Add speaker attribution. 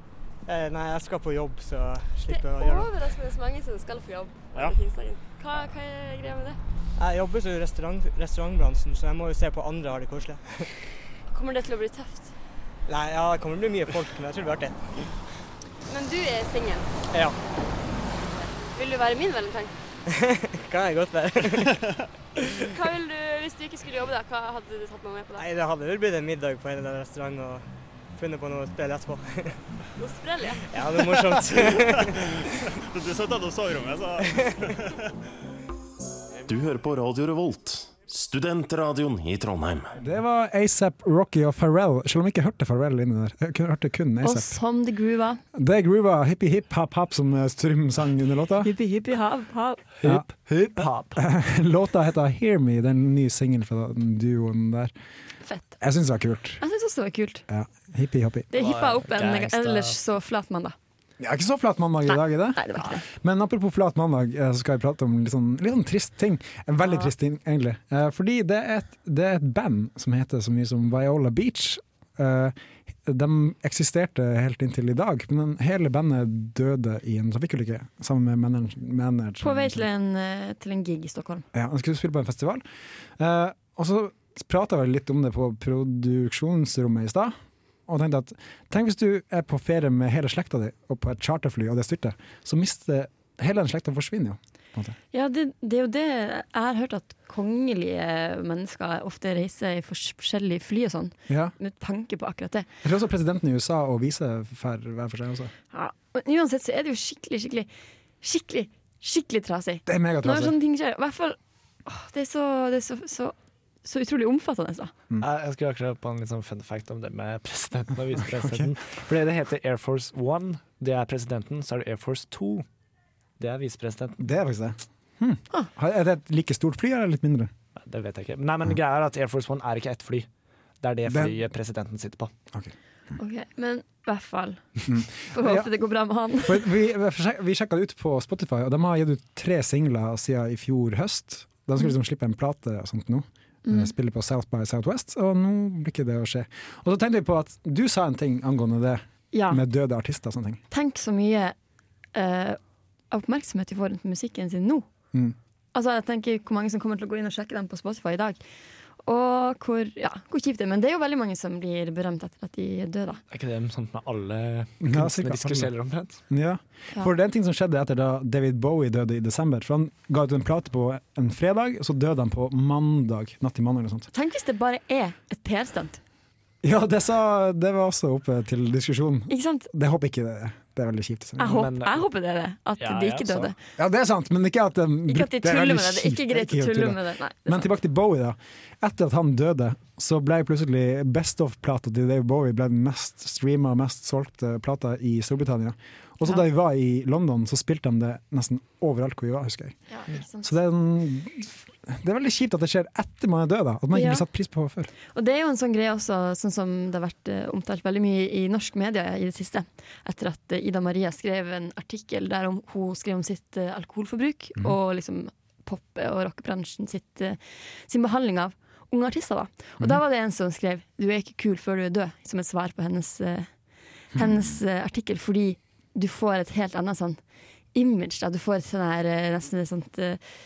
Speaker 1: Eh, nei, jeg skal på jobb, så
Speaker 2: Det er overraskende mange som skal på jobb på
Speaker 1: Ja.
Speaker 2: valentinsdagen. Hva, hva er greia med det?
Speaker 1: Jeg jobber i restaurantbransjen, så jeg må jo se på andre har det koselig.
Speaker 2: Kommer det til å bli tøft?
Speaker 1: Nei, ja, det kommer til å bli mye folk, men jeg tror det blir artig.
Speaker 2: Men du er singel.
Speaker 1: Ja,
Speaker 2: Vil du være min valentine?
Speaker 1: kan jeg godt være.
Speaker 2: Hva vil du, Hvis du ikke skulle jobbe, da, hva hadde du tatt meg med på da?
Speaker 1: Nei, det hadde vel blitt en middag på en eller annen restaurant og funnet på noe å spille etterpå.
Speaker 2: Noe sprell, ja.
Speaker 1: Ja, det er morsomt.
Speaker 3: Du satt der og så om meg, så
Speaker 4: Du hører på Radio Revolt, studentradioen i Trondheim.
Speaker 5: Det var ASAP Rocky og Pharrell, selv om jeg ikke hørte Pharrell inni der. Jeg kun- hørte kun
Speaker 6: Og
Speaker 5: ASAP.
Speaker 6: som det groova.
Speaker 5: Det er groova hippie hip hop hop som eh, Strym sang under låta.
Speaker 6: Hippie, hippie, hav, hav.
Speaker 5: Ja.
Speaker 7: Hip-hop.
Speaker 5: Låta heter Hear Me, det er en ny singel fra den duoen der.
Speaker 6: Fett.
Speaker 5: Jeg syns det var kult.
Speaker 6: Jeg syns også det var kult.
Speaker 5: Ja. Hippie hoppie.
Speaker 6: Det hippa opp en
Speaker 7: Gangsta.
Speaker 6: ellers så flat mandag.
Speaker 5: Ja, ikke så flat mandag i dag, er det?
Speaker 6: Nei, det var ikke det.
Speaker 5: Men apropos flat mandag, eh, så skal vi prate om litt sånn, litt sånn trist ting. En veldig trist ting, egentlig. Eh, Fordi det er, et, det er et band som heter så mye som Viola Beach. eh, de eksisterte helt inntil i dag, men hele bandet døde i en trafikkulykke sammen med manage- manageren.
Speaker 6: På vei til en, eh, til en gig i Stockholm.
Speaker 5: Ja, han skulle spille på en festival. Eh, og så prata vi litt om det på produksjonsrommet i stad. Og tenkte at tenk hvis du er på ferie med hele slekta di og på et charterfly, og det styrter, så mister hele den slekta forsvinner jo. på en måte.
Speaker 6: Ja, det, det er jo det jeg har hørt at kongelige mennesker ofte reiser i fors- forskjellige fly og sånn.
Speaker 5: Ja.
Speaker 6: Med tanke på akkurat det.
Speaker 5: Jeg tror også presidenten i USA og viser hver for seg også.
Speaker 6: Ja, men uansett så er det jo skikkelig, skikkelig, skikkelig, skikkelig trasig.
Speaker 5: Det er megatrasig.
Speaker 6: Når sånne ting skjer. I hvert fall åh, Det er så, det er så, så, så utrolig omfattende, da.
Speaker 7: Mm. Eh, Jeg, jeg skulle akkurat på en litt sånn fun fact om det med presidenten og visepresidenten. Fordi det heter Air Force One, det er presidenten, så er det Air Force Two. Det er
Speaker 6: sånn-
Speaker 7: visepresidenten.
Speaker 5: Det er faktisk det.
Speaker 6: Hm.
Speaker 5: Hmm. Er det et like stort fly, eller litt mindre?
Speaker 7: Det vet jeg ikke. Nei,
Speaker 5: Mm.
Speaker 7: men greia er at Air Force One er ikke ett fly. Det er det
Speaker 5: Den-
Speaker 7: flyet presidenten sitter på.
Speaker 6: Ok, Men i hvert fall.
Speaker 5: Mm.
Speaker 6: Får håpe det går bra med han.
Speaker 5: For vi vi sjekka det ut på Spotify, og de har gitt ut tre singler siden i fjor høst. De skulle liksom slippe en plate og sånt nå.
Speaker 6: Mm.
Speaker 5: Eh, Spille på South by Southwest, og nå blir ikke det å skje. Og så tenkte vi på at du sa en ting angående det
Speaker 6: Ja.
Speaker 5: med døde artister og sånne ting.
Speaker 6: Tenk så mye eh, oppmerksomhet de får rundt musikken sin nå.
Speaker 5: Mm.
Speaker 6: Altså, jeg tenker hvor mange som kommer til å gå inn og sjekke dem på Spotify i dag. Og hvor, ja, hvor kjipt det er. Men det er jo veldig mange som blir berømt etter at de er døde. da.
Speaker 7: Er ikke det sånn med alle
Speaker 5: Ja, sikkert
Speaker 7: kunstneriske
Speaker 5: alle.
Speaker 7: sjeler omtrent?
Speaker 5: Ja.
Speaker 6: Ja.
Speaker 5: For det er en ting som skjedde etter da David Bowie døde i desember. For han ga ut en plate på en fredag, og så døde han på mandag. Natt til mandag eller noe sånt.
Speaker 6: Tenk hvis det bare er et PR-stunt.
Speaker 5: Ja, det, sa, det var også oppe til diskusjon.
Speaker 6: Ikke sant?
Speaker 5: Det håper ikke det er. Det er veldig kjipt.
Speaker 6: Jeg, håp, jeg håper det er det. At
Speaker 5: eh, Ja,
Speaker 6: de
Speaker 5: jeg
Speaker 6: ikke
Speaker 5: også.
Speaker 6: døde.
Speaker 5: Ja, det er sant, men ikke at de
Speaker 6: Ikke at de
Speaker 5: brukte- er
Speaker 6: tuller
Speaker 5: veldig
Speaker 6: med det. Det er
Speaker 5: kjipt.
Speaker 6: ikke greit å tulle med det. Nei, det er
Speaker 5: Men tilbake til Bowie, da. Etter at han døde, så ble plutselig Best of-plata til Dave Bowie ble den mest streama og mest solgte plata i Storbritannia. Og så da vi var i London, så spilte de det nesten overalt hvor vi var, husker jeg.
Speaker 6: Ja, ikke sant?
Speaker 5: Så det er, en, det er veldig kjipt at det skjer etter man er død, da. At man ikke
Speaker 6: Ja.
Speaker 5: blir satt pris på før.
Speaker 6: Og det er jo en sånn greie også, sånn som det har vært eh, omtalt veldig mye i norsk media i det siste. Etter at eh, Ida Maria skrev en artikkel der om, hun skrev om sitt eh, alkoholforbruk
Speaker 2: Mhm.
Speaker 6: og liksom pop- og rockebransjen sitt, eh, sin behandling av unge artister. da. Og da var det en som skrev 'Du er ikke kul før du er død', som et svar på hennes, eh, hennes eh, artikkel, fordi du får et helt annet sånn image. da. Du får et sånn her eh, nesten et sånt eh,